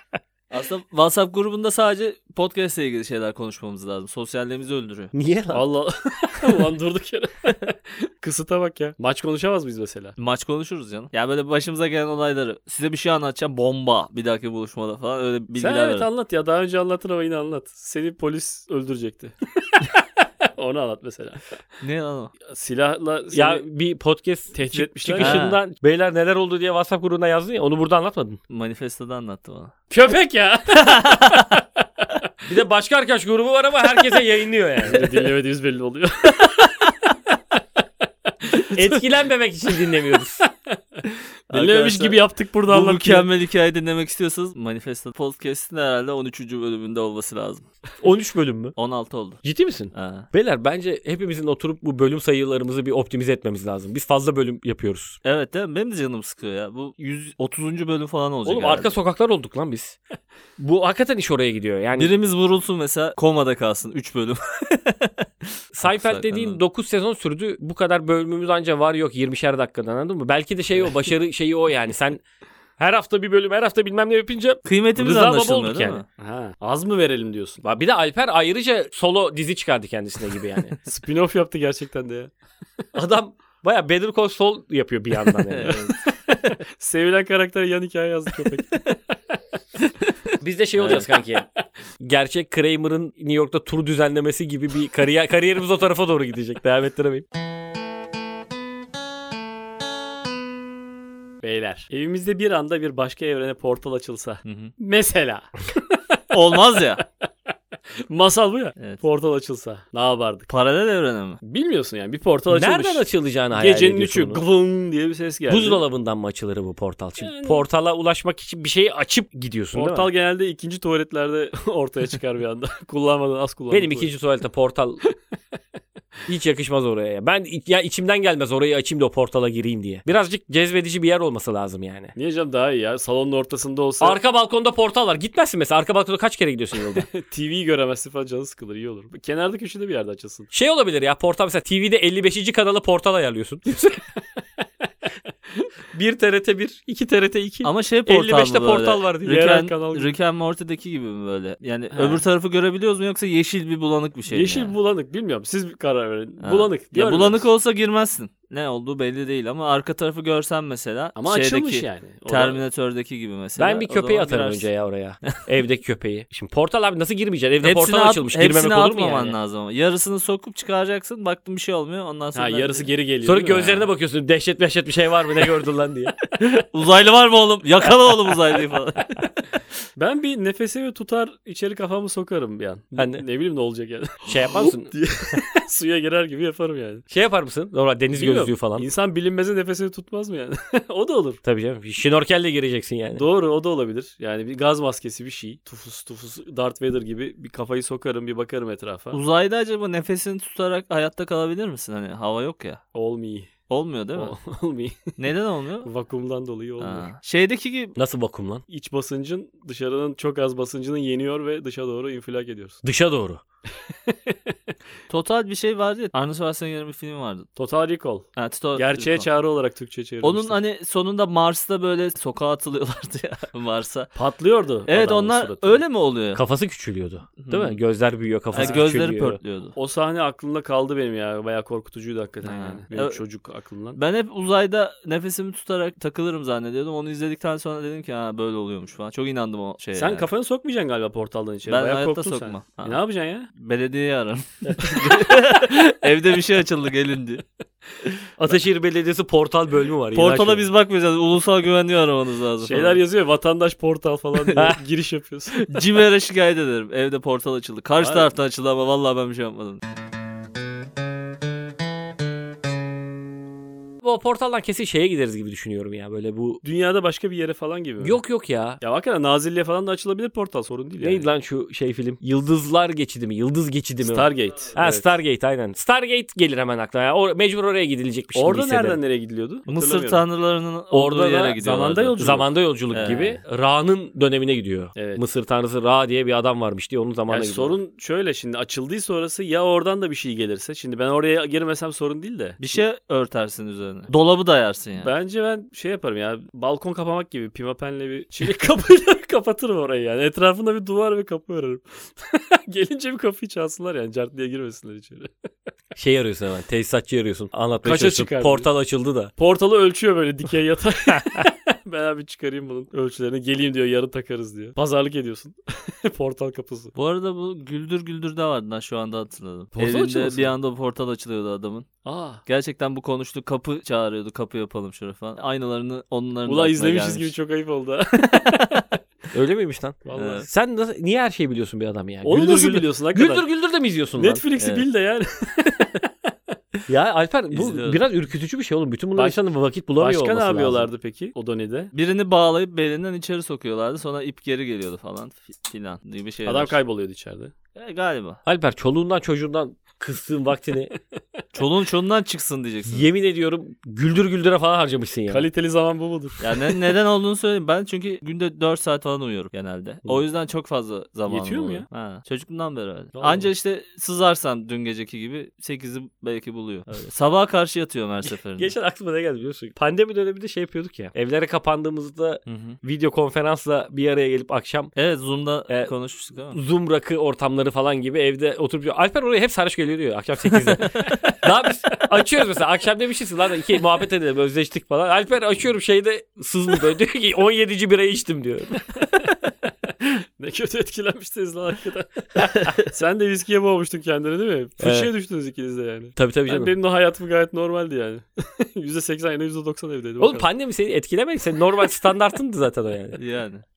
Aslında WhatsApp grubunda sadece podcast ile ilgili şeyler konuşmamız lazım. Sosyalliğimizi öldürüyor. Niye lan? Allah ulan durduk yere. Kısıta bak ya. Maç konuşamaz mıyız mesela? Maç konuşuruz canım. Yani böyle başımıza gelen olayları. Size bir şey anlatacağım. Bomba. Bir dahaki buluşmada falan öyle bilgiler Sen evet verin. anlat ya. Daha önce anlattın ama yine anlat. Seni polis öldürecekti. Onu anlat mesela. Ne lan o? Silahla seni Ya bir podcast tehdit tehdit etmişler. çıkışından beyler neler oldu diye WhatsApp grubuna yazdın ya onu burada anlatmadın. Manifestoda anlattı bana. Köpek ya. Bir de başka arkadaş grubu var ama herkese yayınlıyor yani. Dinlemediğimiz belli oluyor. Etkilenmemek için dinlemiyoruz. Dinlememiş Arkadaşlar, gibi yaptık burada Bu anlat. mükemmel hikayeyi dinlemek istiyorsanız Manifesto Podcast'in herhalde 13. bölümünde olması lazım. 13 bölüm mü? 16 oldu. Ciddi misin? Ha. Beyler bence hepimizin oturup bu bölüm sayılarımızı bir optimize etmemiz lazım. Biz fazla bölüm yapıyoruz. Evet değil mi? Benim de canım sıkıyor ya. Bu 130. bölüm falan olacak Oğlum herhalde. arka sokaklar olduk lan biz. bu hakikaten iş oraya gidiyor. Yani Birimiz vurulsun mesela komada kalsın 3 bölüm. Seinfeld Hakikaten dediğin öyle. 9 sezon sürdü. Bu kadar bölümümüz anca var yok 20'şer dakikadan anladın mı? Belki de şey o başarı şeyi o yani. Sen her hafta bir bölüm her hafta bilmem ne yapınca Kıymetimiz Rıza baba anlaşılmıyor olduk değil yani. mi? Ha, az mı verelim diyorsun? Bak bir de Alper ayrıca solo dizi çıkardı kendisine gibi yani. Spin-off yaptı gerçekten de ya. Adam baya Better Call Saul yapıyor bir yandan yani. Evet. Sevilen karaktere yan hikaye yazdı köpek. Biz de şey olacağız kanki. Gerçek Kramer'ın New York'ta tur düzenlemesi gibi bir kariyer kariyerimiz o tarafa doğru gidecek. Devam ettiremeyim. Beyler evimizde bir anda bir başka evrene portal açılsa. Hı hı. Mesela Olmaz ya. masal bu ya. Evet. Portal açılsa ne yapardık? Paralel evrene mi? Bilmiyorsun yani bir portal açılmış. Nereden açılacağını hayal Gecenin ediyorsun üçü bunu? gılın diye bir ses geldi. Buzdolabından mı açılır bu portal? Şimdi Yani- portala ulaşmak için bir şeyi açıp gidiyorsun değil mi? Portal genelde ikinci tuvaletlerde ortaya çıkar bir anda. Kullanmadan az kullanmadan. Benim ikinci tuvalete portal hiç yakışmaz oraya. ya. Ben iç- ya içimden gelmez orayı açayım da o portala gireyim diye. Birazcık cezbedici bir yer olması lazım yani. Niye canım daha iyi ya. Salonun ortasında olsa Arka balkonda portal var. Gitmezsin mesela. Arka balkonda kaç kere gidiyorsun yolda? TV'yi göremezsin falan canı sıkılır iyi olur. Kenarda köşede bir yerde açılsın. şey olabilir ya portal mesela TV'de 55. kanala portal ayarlıyorsun. bir TRT 1, 2 TRT 2. Ama şey portal 55'te mı böyle? portal var diye. Rick Yerel and- kanal gibi. Rick and Morty'deki gibi mi böyle? Yani Ha. öbür tarafı görebiliyoruz mu yoksa yeşil bir bulanık bir şey mi Yeşil yani? bulanık bilmiyorum siz bir karar verin. Ha. Bulanık. Ya görmüyoruz. bulanık olsa girmezsin. Ne olduğu belli değil ama arka tarafı görsen mesela Ama şeydeki açılmış yani. O da- Terminatördeki gibi mesela. ben bir o köpeği zaman atarım girersin. önce ya oraya. Evdeki köpeği. Şimdi portal abi nasıl girmeyeceksin? Evde Hepsini, portal at- açılmış. hepsini Girmemek olur mu atmaman yani? lazım ama. Yarısını sokup çıkaracaksın. Baktın bir şey olmuyor. Ondan sonra Ha ben- yarısı geri geliyor. Sonra değil mi? gözlerine bakıyorsun. Dehşet dehşet bir şey var mı? Ne gördün lan diye. Uzaylı var mı oğlum? Yakala oğlum uzaylıyı falan. Ben bir nefesimi tutar içeri kafamı sokarım bir an. Ben de. ne, ne bileyim ne olacak yani. Şey yapar mısın? Suya girer gibi yaparım yani. Şey yapar mısın? Normal deniz Bilmiyorum. gözlüğü falan. İnsan bilinmeze nefesini tutmaz mı yani? o da olur. Tabii canım. Şnorkelle gireceksin yani. Doğru o da olabilir. Yani bir gaz maskesi bir şey. Tufus tufus Darth Vader gibi bir kafayı sokarım bir bakarım etrafa. Uzayda acaba nefesini tutarak hayatta kalabilir misin? Hani hava yok ya. Olmuyor. Olmuyor değil mi? Olmuyor. Neden olmuyor? Vakumdan dolayı olmuyor. Ha. Şeydeki gibi Nasıl vakum lan? İç basıncın dışarının çok az basıncını yeniyor ve dışa doğru infilak ediyorsun. Dışa doğru. total bir şey vardı ya. Arnold Schwarzenegger'in bir filmi vardı. Total Recall. Ha, Total- Gerçeğe çağrı olarak Türkçe çevirmişler. Onun hani sonunda Mars'ta böyle sokağa atılıyorlardı ya Mars'a. patlıyordu. Evet adamın onlar suratı. öyle mi oluyor? Kafası küçülüyordu. Değil Hı. mi? Gözler büyüyor. Hmm. Ha, Kafası gözleri küçülüyor. pörtlüyordu. O sahne aklımda kaldı benim ya. Bayağı korkutucuydu hakikaten Ha. yani. Benim Ö- çocuk aklımdan. Ben hep uzayda nefesimi tutarak takılırım zannediyordum. Onu izledikten sonra dedim ki ha böyle oluyormuş falan. Çok inandım o şeye. Sen yani. kafanı sokmayacaksın galiba portaldan içeri. Ee, Ben Bayağı hayatta korktun sokmam. sen. Ha. E ne yapacaksın ya? Belediyeye ararım. Evde bir şey açıldı gelin diye. Ataşehir Belediyesi portal bölümü var. yeni Portala açıldı. biz bakmayacağız. Ulusal güvenliği aramanız lazım. Şeyler yazıyor vatandaş portal falan diye giriş yapıyorsun. falan. CİMER'e şikayet ederim. Evde portal açıldı. Karşı Hayır. taraftan açıldı ama vallahi ben bir şey yapmadım. o portaldan kesin şeye gideriz gibi düşünüyorum ya. Böyle bu Dünyada başka bir yere falan gibi. mi? Yok yok ya. Ya hakikaten Nazilli'ye falan da açılabilir portal sorun değil yani. Neydi lan şu şey film? Yıldızlar geçidi mi? Yıldız geçidi mi? Stargate. ha Evet. Stargate aynen. Stargate gelir hemen aklıma. ya. O, mecbur oraya gidilecek bir şey Orada gibi hissederim. nereden nereye gidiliyordu? Mısır Hatırlamıyorum. tanrılarının Orada orada yere da gidiyorlar. zamanda yolculuk. Zamanda yolculuk Ee. gibi Ra'nın dönemine gidiyor. Evet. Mısır tanrısı Ra diye bir adam varmış diye onun zamanına Yani gidiyor. sorun şöyle şimdi açıldığı sonrası ya oradan da bir şey gelirse. Şimdi ben oraya girmesem sorun değil de. Bir şey örtersin üzerine. Dolabı dayarsın yani. Bence ben şey yaparım ya balkon kapamak gibi pimapenle bir çelik kapıyla kapatırım orayı yani. Etrafında bir duvar ve kapı örarım. Gelince bir kapıyı çalsınlar yani cart diye girmesinler içeri. Şey arıyorsun hemen. Tesisatçı arıyorsun. Anlatmaya Kaça çalışıyorsun. çıkar Portal açıldı da. Portalı ölçüyor böyle dikey yatay. ben abi çıkarayım bunun ölçülerini geleyim diyor yarın takarız diyor. Pazarlık ediyorsun. Portal kapısı. Bu arada bu güldür güldür de vardı lan şu anda hatırladım. Portal Evinde açılması bir mı? anda portal açılıyordu adamın. Aa. Gerçekten bu konuştu kapı çağırıyordu kapı yapalım şöyle falan. Aynılarını onların da Ula aklına izlemişiz gelmiş. gibi çok ayıp oldu. ha. Öyle miymiş lan? Vallahi. Evet. Sen nasıl, niye her şeyi biliyorsun bir adam ya? Onu Güldür nasıl güldür. biliyorsun hakikaten? Güldür güldür de mi izliyorsun lan? Netflix'i Evet. bil de yani. Ya Alper bu İzliyorum. biraz ürkütücü bir şey oğlum. Bütün bunlar Baş- insanın vakit bulamıyor Başka ne olması yapıyorlardı lazım. peki o dönemde? Birini bağlayıp belinden içeri sokuyorlardı. Sonra ip geri geliyordu falan fi- filan gibi şeyler. Adam kayboluyordu içeride. E, galiba. Alper çoluğundan çocuğundan kıstığın vaktini Çoluğun çoluğundan çıksın diyeceksin. yemin ediyorum güldür güldüre falan harcamışsın ya. Kaliteli zaman bu mudur? Yani ne- neden olduğunu söyleyeyim. Ben çünkü günde 4 saat falan uyuyorum genelde. O yüzden çok fazla zamanım Yetiyor mu oluyor. ya? Ha, çocukluğumdan beri öyle. Vallahi. Anca işte sızarsam dün geceki gibi 8'i belki buluyor. Öyle. Sabaha karşı yatıyorum her seferinde. Geçen aklıma ne geldi biliyorsun? Pandemi döneminde şey yapıyorduk ya. Evlere kapandığımızda Hı hı. video konferansla bir araya gelip akşam Evet Zoom'da E, konuşmuştuk ama. Zoom rakı ortamları falan gibi evde oturup Alper oraya hep sarhoş geliyor diyor akşam 8'de. Daha biz açıyoruz mesela akşam demişiz lan iki muhabbet edelim özleştik falan. Alper açıyorum şeyde sızdı böyle diyor ki 17. birayı içtim diyor. Ne kötü etkilenmişsiniz lan hakikaten. Sen de viskiye boğmuştun kendini değil mi? Fıçıya Evet. düştünüz ikiniz de yani. Tabii tabii Ben- canım. benim de hayatım gayet normaldi yani. %80 yine %90 evdeydim. Oğlum bakalım. pandemi seni etkilemedi. Senin normal standartındı zaten o yani. Yani.